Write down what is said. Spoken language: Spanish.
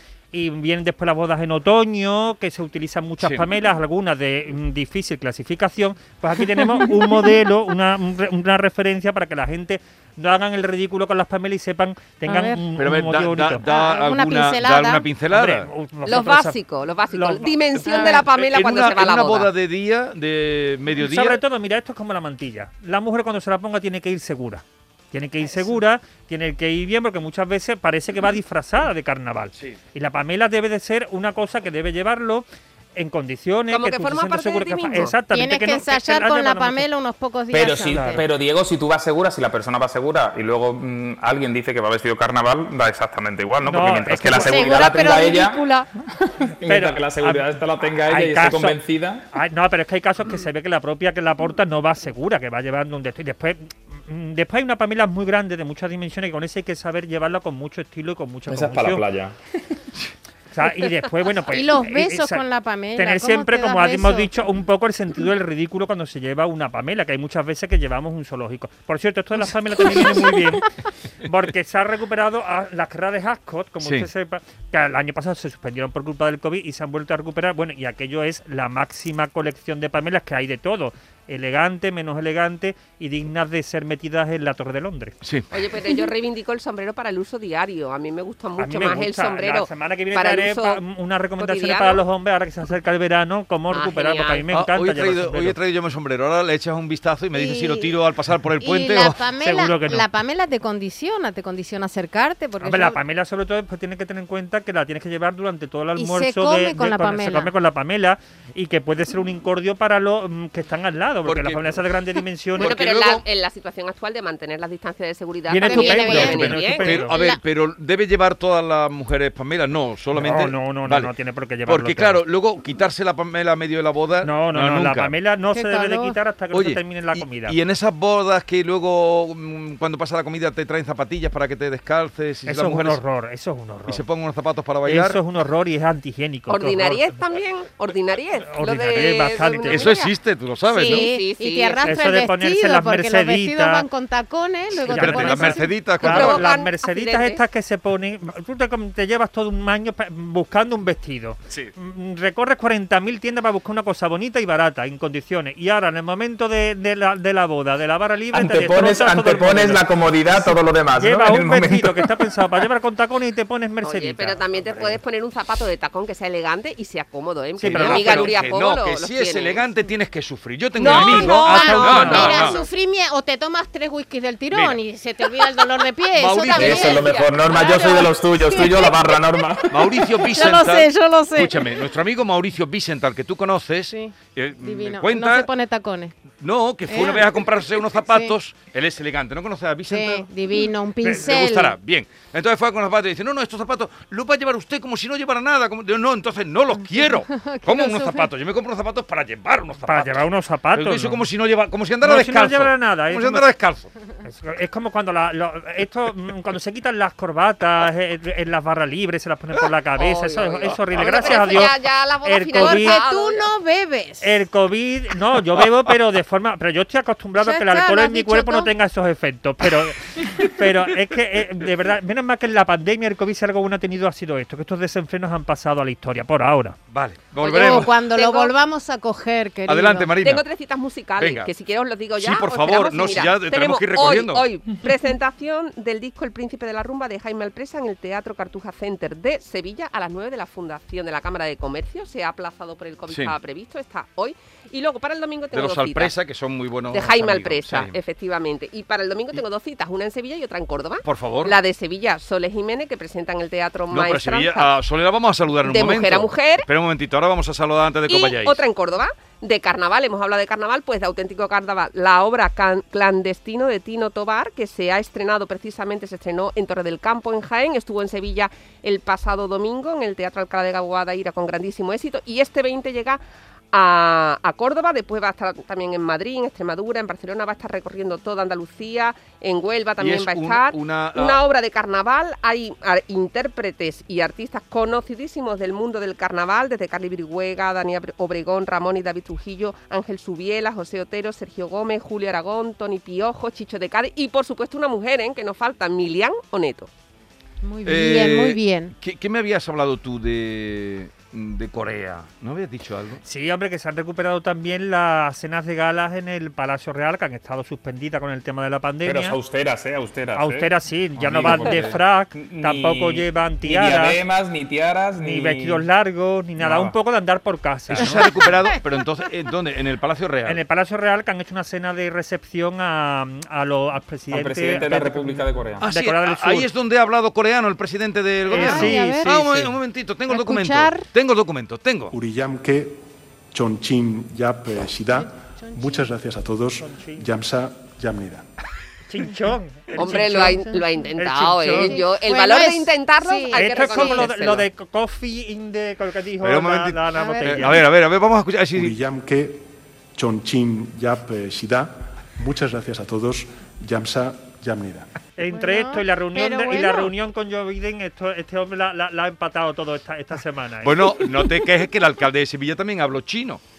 y vienen después las bodas en otoño, que se utilizan muchas Sí. pamelas, algunas de mm, difícil clasificación, pues aquí tenemos un modelo, una, un re- una referencia para que la gente no hagan el ridículo con las pamelas y sepan, ver. tengan un, Pero a un ver, da, motivo da- bonito. da Ah, alguna alguna, da pincelada. alguna pincelada. Eh, Hombre, u- Los nosotros- básicos, los básicos. Los ba- Dimensión de la Pamela en cuando una, se va a en la una boda. de día, de mediodía. Sobre todo, mira, esto es como la mantilla. La mujer cuando se la ponga tiene que ir segura. Tiene que ir segura, tiene que ir bien, porque muchas veces parece que va disfrazada de carnaval. Sí. Y la Pamela debe de ser una cosa que debe llevarlo en condiciones Como que tú forma sientas parte de ti que fa- mismo. Exactamente. Tienes que, no- se ensayar la con la llevan a Pamela unos pocos días Pero, si, antes. pero Diego, si tú vas segura, si la persona va segura y luego mm, alguien dice que va vestido carnaval, da exactamente igual, ¿no? No, Porque mientras es que que la por- seguridad Segura la pero tenga ella, ridícula. mientras que a- la seguridad esta la tenga ella hay y esté casos- convencida. Ay, no, pero es que hay casos que se ve que la propia que la porta no va segura, que va llevando un de esto. Y después, mm, después hay una Pamela muy grande, de muchas dimensiones, que con esa hay que saber llevarla con mucho estilo y con mucha Esa es para la convicción. playa. O sea, y después, bueno, pues. Y los eh, besos esa- con la Pamela, Tener ¿cómo siempre, te como das hemos besos? dicho, un poco el sentido del ridículo cuando se lleva una Pamela, que hay muchas veces que llevamos un zoológico. Por cierto, esto de las Pamela también viene muy bien, porque se ha recuperado a las carreras de Ascot, como Sí. usted sepa, que el año pasado se suspendieron por culpa del COVID y se han vuelto a recuperar. Bueno, y aquello es la máxima colección de Pamelas que hay de todo: elegante, menos elegante y dignas de ser metidas en la Torre de Londres. Sí. Oye, pero yo reivindico el sombrero para el uso diario. A mí me gusta A mí mucho me más el gusta. sombrero. La semana que viene para el traeré uso pa- unas recomendaciones cotidiano. para los hombres ahora que se acerca el verano, cómo Ah, recuperar, porque a mí genial. me Ah, encanta hoy, he llevar traído, hoy sombrero. he traído yo mi sombrero. Ahora le echas un vistazo y me dices Y- si lo tiro al pasar por el Y puente oh, la o. Seguro Pamela, que no. la Pamela te condiciona, te condiciona a acercarte. Porque Hombre, yo- la Pamela sobre todo pues, tiene que tener en cuenta que la tienes que llevar durante todo el Y se almuerzo come de, de- con la cuando se Pamela. come con la Pamela y que puede ser un incordio para los mm, que están al lado, porque, Porque- las Pamela es de grandes dimensiones. Bueno, Porque pero en la- luego- en, la, situación actual de mantener las distancias de seguridad Viene también estupendo, puede venir estupendo, bien. estupendo. Pero, a ver, pero debe llevar todas las mujeres Pamela, no, solamente. No, no, no, no, no tiene por qué llevarlo Porque todo. claro, luego quitarse la Pamela a medio de la boda. no, no, no, la nunca. Pamela no Qué se debe de calor. quitar hasta que no se termine la y- comida. Y, en esas bodas que luego, mm, cuando pasa la comida, te traen zapatillas para que te descalces y eso las es un mujeres horror, eso es un horror. y se pongan unos zapatos para bailar. Eso es un horror y es antihigiénico. qué horror. Ordinariez también, ordinariez. Lo de- Ordinariez, de bastante. una Eso manera. existe, tú lo sabes, Sí, ¿no? Sí, sí, y sí. te arrastra Eso de el ponerse vestido, las porque los vestidos merceditas. van con tacones, luego ya, te pero Espérate, pones las eso- así. merceditas, claro. Claro, provocan las merceditas accidentes. estas que se ponen, tú te, com- te llevas todo un año pa- buscando un vestido. Sí. Mm, Recorres 40.000 tiendas para buscar una cosa bonita y barata, en condiciones. Y ahora, en el momento de, de la, de la boda, de la vara libre, te Antepones, destrozas todo el antepones modelo. la comodidad a todo lo demás, ¿no? Llevas En el un momento. vestido que está pensado para llevar con tacones y te pones merceditas. Oye, pero también te puedes poner un zapato de tacón que sea elegante y sea cómodo, ¿eh? Sí, Mi pero no, amiga pero Nuria que Cobo no, lo- que los si es tiene. elegante tienes que sufrir. Yo tengo No, un amigo. no, hasta no, un- no, mira, no. sufrí mie- o te tomas tres whiskies del tirón y se te olvida el dolor de pie. eso Mauricio, también. Eso es lo mejor, Norma. Yo soy de los tuyos, tuyo la barra, Norma. Mauricio Yo lo Vicental. sé, yo lo sé. Escúchame, nuestro amigo Mauricio Vicental, que tú conoces, Sí, eh, me Divino. cuenta, No se pone tacones. no, que fue una Eh. vez a comprarse unos zapatos, él es elegante, ¿no conoces a Vicental? Sí, divino, un Le- pincel. Le gustará, bien. Entonces fue con los zapatos y dice, no, no, estos zapatos los va a llevar usted como si no llevara nada. como- Digo, No, entonces no los quiero. ¿Cómo los unos sufre. zapatos? Yo me compro unos zapatos para llevar unos zapatos. Para llevar unos zapatos. Pero eso ¿no? como si no lleva, como si andara No, si no descalzo. llevara nada, Como es si como- andara descalzo. Es, es como cuando la- lo- esto, mm, cuando se quitan las corbatas eh, en, las barras libres, se las ponen por la cabeza. Oy, eso es- oy, es oy. horrible. Bueno, Gracias pero a eso Dios. ya- ya la boda el final- COVID, Porque tú no bebes. el COVID, no, yo bebo, pero de forma. Pero yo estoy acostumbrado Ya a que el está, alcohol lo has en mi dicho cuerpo no todo. tenga esos efectos. Pero, pero es que, eh, de verdad, menos mal que en la pandemia el COVID, si algo bueno ha tenido, ha sido esto: que estos desenfrenos han pasado a la historia, por ahora. Vale, Pues volveremos. yo, cuando lo Tengo- volvamos a coger, querido. Adelante, Marina. Tengo tres citas musicales, Venga. que si quiero os los digo Sí, ya. por o favor, esperamos y no, si mira, ya tenemos que ir recorriendo. Hoy, hoy, presentación del disco El Príncipe de la Rumba de Jaime Alpresa en el Teatro Cartuja Center de Sevilla a las 9 de la Fundación de la Cámara de Comercio. Se ha aplazado por el COVID, Sí. estaba previsto, está hoy. Y luego para el domingo De tengo los dos citas. Alpresa, que son muy buenos. De Jaime amigos, Alpresa, sí. efectivamente. Y para el domingo tengo dos citas, una en Sevilla y otra en Córdoba. Por favor. La de Sevilla, Soles Jiménez, que presenta en el Teatro No, pero Maestranza. Sevilla, ah, a Sole la vamos a saludar en De un momento. mujer a mujer. Espera un momentito, ahora vamos a saludar antes de que os y vayáis. otra en Córdoba, de carnaval, hemos hablado de carnaval, pues de auténtico carnaval, la obra Can- Clandestino de Tino Tobar, que se ha estrenado precisamente, se estrenó en Torre del Campo, en Jaén, estuvo en Sevilla el pasado domingo, en el Teatro Alcalá de Guadaira, con grandísimo éxito, y este 20 llega a, a Córdoba, después va a estar también en Madrid, en Extremadura, en Barcelona, va a estar recorriendo toda Andalucía, en Huelva también es va a un- estar. ah, una- obra de carnaval, hay ar- intérpretes y artistas conocidísimos del mundo del carnaval, desde Carly Brihuega, Dani Abre- Obregón, Ramón y David Trujillo, Ángel Subiela, José Otero, Sergio Gómez, Julio Aragón, Tony Piojo, Chicho de Cádiz y por supuesto una mujer ¿eh? que nos falta, Milian Oneto. Muy bien, Eh, muy bien. ¿qué, qué me habías hablado tú de, de Corea? ¿No habías dicho algo? Sí, hombre, que se han recuperado también las cenas de galas en el Palacio Real, que han estado suspendidas con el tema de la Pero pandemia. austeras, ¿eh? Austeras. ¿eh? Austeras sí, ya no Amigo, van porque de frac, Ni- tampoco llevan Ni tiaras, ni, diademas, ni tiaras, ni. vestidos largos, ni nada, Nada. un poco de andar por casa. Eso ¿no? se ha recuperado, pero entonces, ¿en ¿dónde? ¿En el Palacio Real? En el Palacio Real que han hecho una cena de recepción a, a los al presidente, Al presidente de la República de Corea. Ah, de sí, Corea del a- ahí Sur. Eh, es donde ha hablado coreano el presidente del gobierno. sí, Ay, a ver. sí, Ah, un, sí. un momentito, tengo el A documento. escuchar. Tengo el documento, tengo. Uriyamke, Chonchin, Yap, eh, Shida. Muchas gracias a todos. Chonchin. Yamsa, Yamnida. Chinchón. el Hombre, lo ha, chinchón. in- lo ha intentado, El chinchón. ¿eh? Yo- el Bueno, valor de es- intentarlo sí. hay que Esto es como lo de, reconocérselo. lo de co- Coffee in the... Lo que dijo Pero la, un momentito. la- la A ver. botella. Eh, a ver, a ver, a ver, vamos a escuchar. Ah, sí, sí. Uriyamke, Chonchin, Yap, eh, Shida. Muchas gracias a todos. Yamsa, Yamnida. Entre Bueno, esto y la reunión pero de- y la bueno. reunión con Joe Biden, esto, este hombre la, la- la ha empatado todo esta, esta semana. ¿eh? Bueno, no te quejes que el alcalde de Sevilla también habló chino.